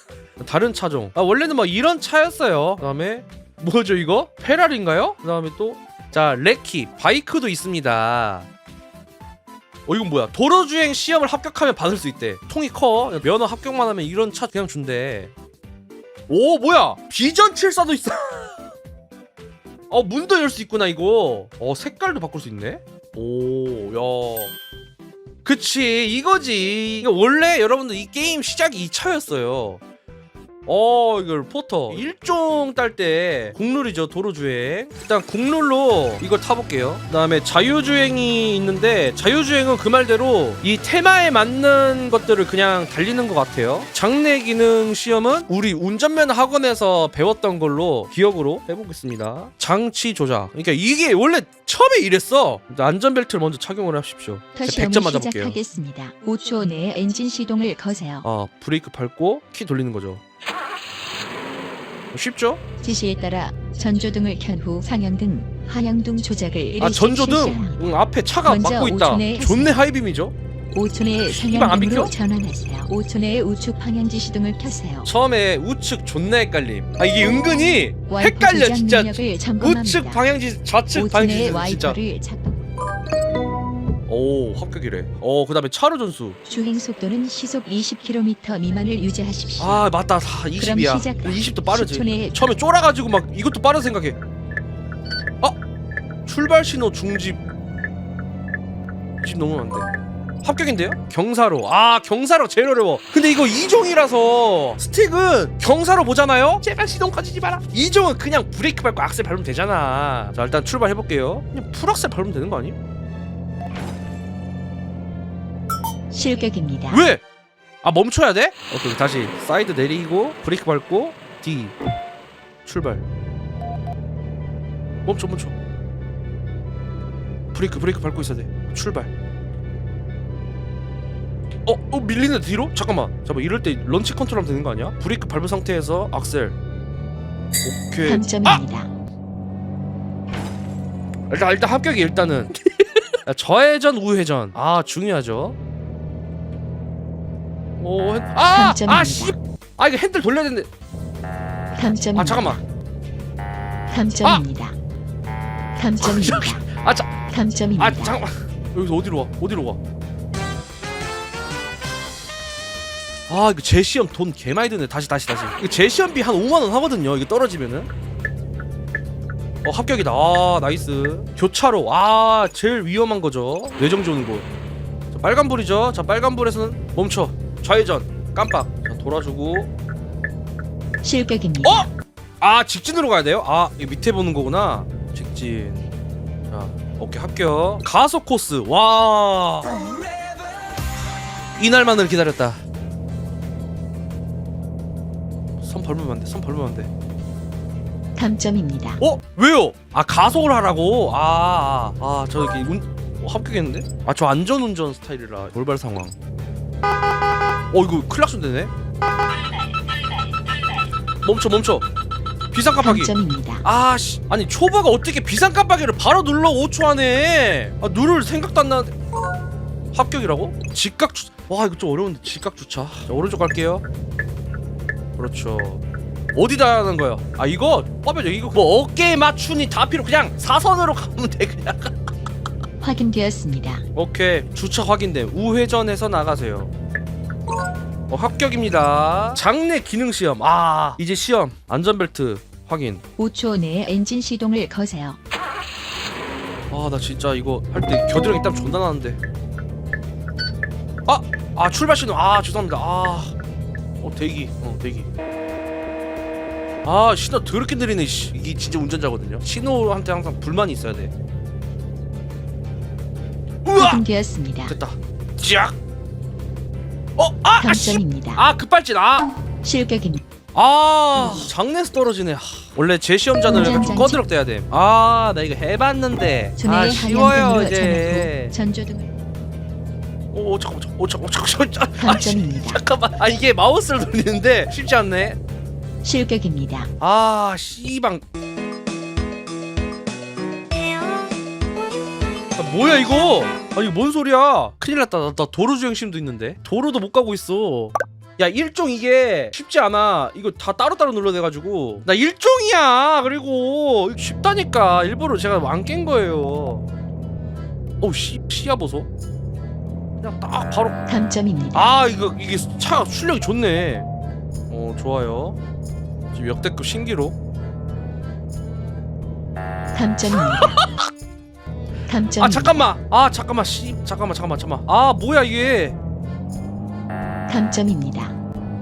다른 차종. 아 원래는 막 이런 차였어요. 그 다음에 뭐죠 이거? 페라리인가요? 그 다음에 또 자 레키. 바이크도 있습니다 어 이건 뭐야? 도로주행 시험을 합격하면 받을 수 있대. 통이 커? 면허 합격만 하면 이런 차 그냥 준대. 오 뭐야? 비전 74도 있어. 어 문도 열 수 있구나 이거. 어 색깔도 바꿀 수 있네? 오야. 그치 이거지. 이거 원래 여러분들 이 게임 시작이 2차였어요 어 이걸 포터. 일종 딸 때 국룰이죠 도로주행. 일단 국룰로 이걸 타볼게요. 그 다음에 자유주행이 있는데 자유주행은 그 말대로 이 테마에 맞는 것들을 그냥 달리는 것 같아요. 장내 기능 시험은 우리 운전면허 학원에서 배웠던 걸로 기억으로 해보겠습니다. 장치 조작. 그러니까 이게 원래 처음에 이랬어. 안전벨트를 먼저 착용을 하십시오. 다시 제가 100점 업무 맞아볼게요. 시작하겠습니다. 5초 내에 엔진 시동을 거세요. 아 브레이크 밟고 키 돌리는 거죠 쉽죠? 지시에 따라 전조등을 켠 후 상향 등, 하향 등 조작을 아 전조등. 응, 앞에 차가 먼저 막고 있다 5초 내에 존내 하이빔이죠 5초 내에 씨발, 안 비켜? 상향등으로 전환하세요. 5초 내에 우측 방향 지 시동을 켜세요. 처음에 우측 존나 헷갈림 아 이게 은근히 와이퍼 헷갈려, 조작 진짜. 능력을 점검합니다. 우측 방향지 좌측 5초 방향지 내에 진짜 와이퍼를 작동. 오 합격이래. 어 그다음에 차로 전수. 주행 속도는 시속 20km 미만을 유지하십시오. 아 맞다. 20이야. 시작. 20도 빠르지. 10초 내에 처음에 쫄아가지고 막 이것도 빠른 생각해. 어? 출발 신호 중집. 집 넘으면 안돼 합격인데요? 경사로. 아 경사로 제일 어려워. 근데 이거 2종이라서 스틱은 경사로 보잖아요? 제발 시동 꺼지지 마라. 2종은 그냥 브레이크 밟고 악셀 밟으면 되잖아. 자 일단 출발해볼게요. 그냥 풀악셀 밟으면 되는 거 아님? 실격입니다. 왜? 아 멈춰야 돼? 오케이 다시 사이드 내리고 브레이크 밟고 D 출발 멈춰 멈춰 브레이크 브레이크 밟고 있어야 돼 출발 어? 어 밀리네 뒤로? 잠깐만 잠깐만 이럴 때 런치 컨트롤 하면 되는 거 아니야? 브레이크 밟은 상태에서 악셀 오케이 아! 감점입니다. 일단 일단 합격이 일단은 야, 저회전 우회전 아 중요하죠 오 핸... 아! 감점입니다. 아 씨. 아 이거 핸들 돌려야 되는데. 감점입니다. 아 잠깐만. 감점입니다. 감점입니다. 아, 자, 감점입니다. 아 잠깐만. 여기서 어디로 와? 어디로 가아 이거 재시험 돈 개 많이 드네. 다시 다시 다시. 이거 재시험비 한 5만 원 하거든요. 이거 떨어지면은. 어 합격이다. 아 나이스. 교차로. 아 제일 위험한 거죠. 뇌정지 오는 곳 자, 빨간불이죠. 자 빨간불에서는 멈춰 좌회전 깜빡 자 돌아주고 실격입니다. 어? 아 직진으로 가야 돼요? 아 이거 밑에 보는 거구나 직진 자 오케이 합격 가속 코스 와 이날만을 기다렸다 손 벌면 안돼 손 벌면 안돼 감점입니다. 어? 왜요? 아 가속을 하라고? 아 아 아, 저기 운 어, 합격했는데? 아 저 안전운전 스타일이라 돌발 상황 어 이거 클락션 되네. 멈춰 멈춰. 비상 깜빡이. 감점입니다. 아씨. 아니 초보가 어떻게 비상 깜빡이를 바로 눌러 5초 안에. 아 누를 생각도 안 나는데 합격이라고? 직각 주... 와 이거 좀 어려운데 직각 주차. 자 오른쪽 갈게요. 그렇죠. 어디다 하는 거예요? 아 이거? 빠져요 이거. 뭐 어깨에 맞추니 다 필요. 그냥 사선으로 가면 돼 그냥. 확인되었습니다. 오케이. 주차 확인됨. 우회전해서 나가세요 어, 합격입니다. 장내 기능 시험. 아 이제 시험. 안전벨트 확인. 5초 내에 엔진 시동을 거세요. 아 나 진짜 이거 할 때 겨드랑이 땀 존나 나는데. 아! 아 출발 신호. 아 죄송합니다. 아 대기. 어 대기. 아 신호 더럽게 느리네 씨. 이게 진짜 운전자거든요. 신호한테 항상 불만이 있어야 돼. 우와! 확인되었습니다. 됐다. 쫙 어? 아! 아, 씨! 감점입니다. 아 급발진 아! 실격입니다. 아 장내에서 떨어지네 하, 원래 제 시험자는 좀 장치. 꺼드럭 돼야 돼 아 나 이거 해봤는데 아 두뇌의 쉬워요 이제 전후 전조 등을 오 잠깐만 잠깐만 오 잠깐만 잠깐만 잠깐만 아, 씨, 감점입니다. 잠깐만 아 이게 마우스를 돌리는데 쉽지 않네 실격입니다. 아 씨방 뭐야 이거? 아 이거 뭔 소리야? 큰일 났다. 나, 나 도로 주행심도 있는데. 도로도 못 가고 있어. 야 일종 이게 쉽지 않아. 이거 다 따로따로 눌러대가지고. 나 일종이야 그리고. 쉽다니까. 일부러 제가 안 깬 거예요. 어우 씨 시야 보소 그냥 딱 바로. 감점입니다. 아 이거 이게 차 출력이 좋네. 어 좋아요. 지금 역대급 신기록. 감점입니다. 감점입니다. 아 잠깐만 아 잠깐만 씨 잠깐만 잠깐만 잠깐만 아 뭐야 이게 감점입니다.